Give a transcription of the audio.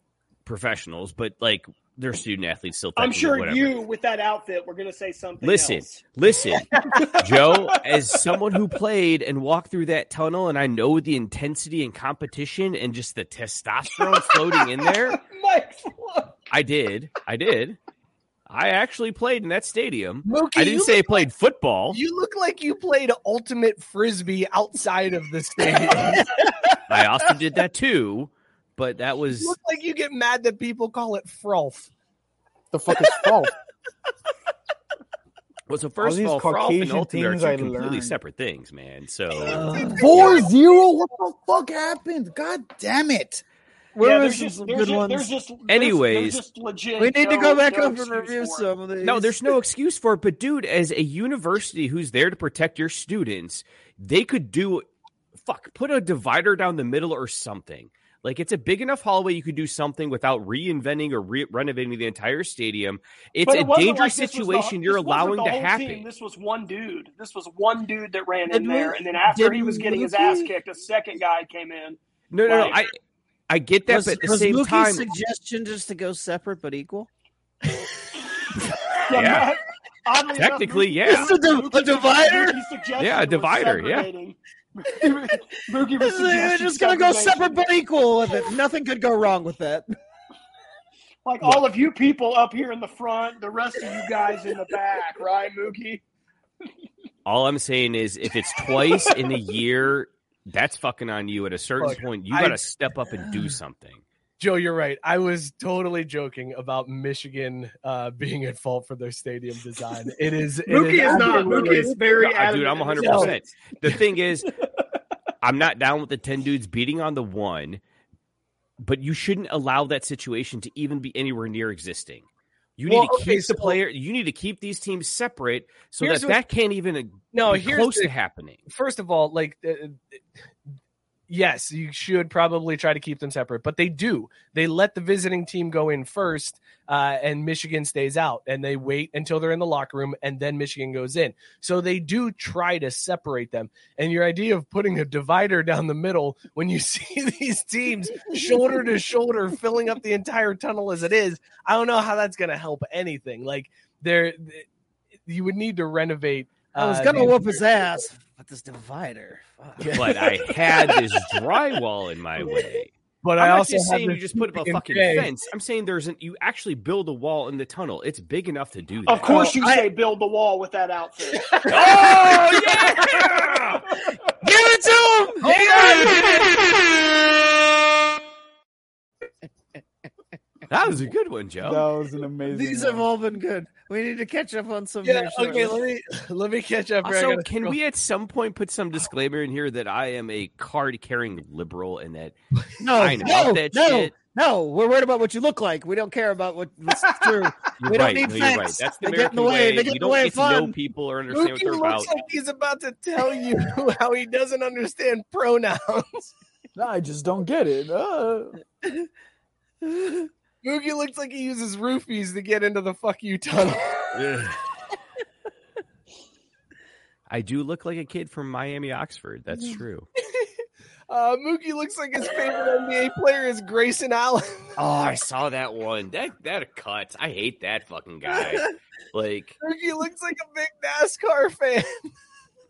professionals, but like they're student athletes still. I'm technically, sure whatever. you with that outfit were going to say something. Listen, else. listen, Joe, as someone who played and walked through that tunnel, and I know the intensity and competition and just the testosterone floating in there. Mike's I did. I did. I actually played in that stadium. Mookie, I didn't you say I look played football. You look like you played ultimate frisbee outside of the stadium. I also did that too, but that was you look like you get mad that people call it frolf. The fuck is frolf? well. So All first of these all, Froth and Caucasian Ultimate are things two I completely learned. separate things, man. So Four zero. What the fuck happened? God damn it! Yeah, Where there's is just- there's just- there's just- there's- Anyways. there's just legit. We need to no- go back no up and excuse review for it. some of these. No, there's no excuse for it. But dude, as a university who's there to protect your students, they could do fuck put a divider down the middle or something. Like it's a big enough hallway, you could do something without reinventing or re- renovating the entire stadium. It's But it a wasn't dangerous like this was the- situation you're this wasn't allowing the to whole happen. Team. This was one dude. This was one dude that ran Did in there, Mookie- and then after did he was getting his Mookie- ass kicked, a second guy came in. No, no, no. I Like- I get that, was, but at the was same Mookie's time, suggestion just to go separate but equal. Yeah. Matt, oddly enough, Technically, Mookie- yeah. It's a di- Mookie- a divider? Mookie's suggestion Yeah, a was divider, yeah. segregating. Mookie was They're suggesting just gonna go segregation. separate but equal with it. Nothing could go wrong with that. Like all of you people up here in the front, the rest of you guys in the back, right, Mookie? all I'm saying is if it's twice in a year, that's fucking on you. At a certain Look, point, you I- got to step up and do something. Joe, you're right. I was totally joking about Michigan uh, being at fault for their stadium design. It is. it Mookie is not. absolutely- Mookie is very No, dude, I'm adamant. 100. percent The thing is, I'm not down with the ten dudes beating on the one, but you shouldn't allow that situation to even be anywhere near existing. You need Well, to keep okay, the player. You need to keep these teams separate so Here's that what- that can't even No, be here's close the- to happening. First of all, like. uh, Yes, you should probably try to keep them separate, but they do. They let the visiting team go in first, uh, and Michigan stays out, and they wait until they're in the locker room, and then Michigan goes in. So they do try to separate them. And your idea of putting a divider down the middle when you see these teams shoulder to shoulder filling up the entire tunnel as it is, I don't know how that's going to help anything. Like there, you would need to renovate. I was uh, gonna the whoop his entire- ass, but this divider. Fuck. But I had this drywall in my way. But I'm I not also just have saying you this just put up a freaking fucking tray. fence. I'm saying there's an you actually build a wall in the tunnel. It's big enough to do that. Of course, you say build the wall with that outfit. Oh, Give it to him. Oh, that was a good one, Joe. That was an amazing. These have all been good. We need to catch up on some. Yeah, here okay, shortly. let me let me catch up. here. I Also, gotta can scroll. we at some point put some disclaimer in here that I am a card carrying liberal and that No, I know no, that no, shit. no. We're worried about what you look like. We don't care about what, what's true. You're right. we don't need no, facts. you're right. That's the they get in American the way. way. They get you in the don't way get of to know fun. people or understand Mookie what they're looks about. like he's about to tell you how he doesn't understand pronouns. No, I just don't get it. Uh, Mookie looks like he uses roofies to get into the fuck you tunnel. I do look like a kid from Miami, Oxford. That's true. Uh, Mookie looks like his favorite NBA player is Grayson Allen. Oh, I saw that one. That that cuts. I hate that fucking guy. Like Mookie looks like a big NASCAR fan.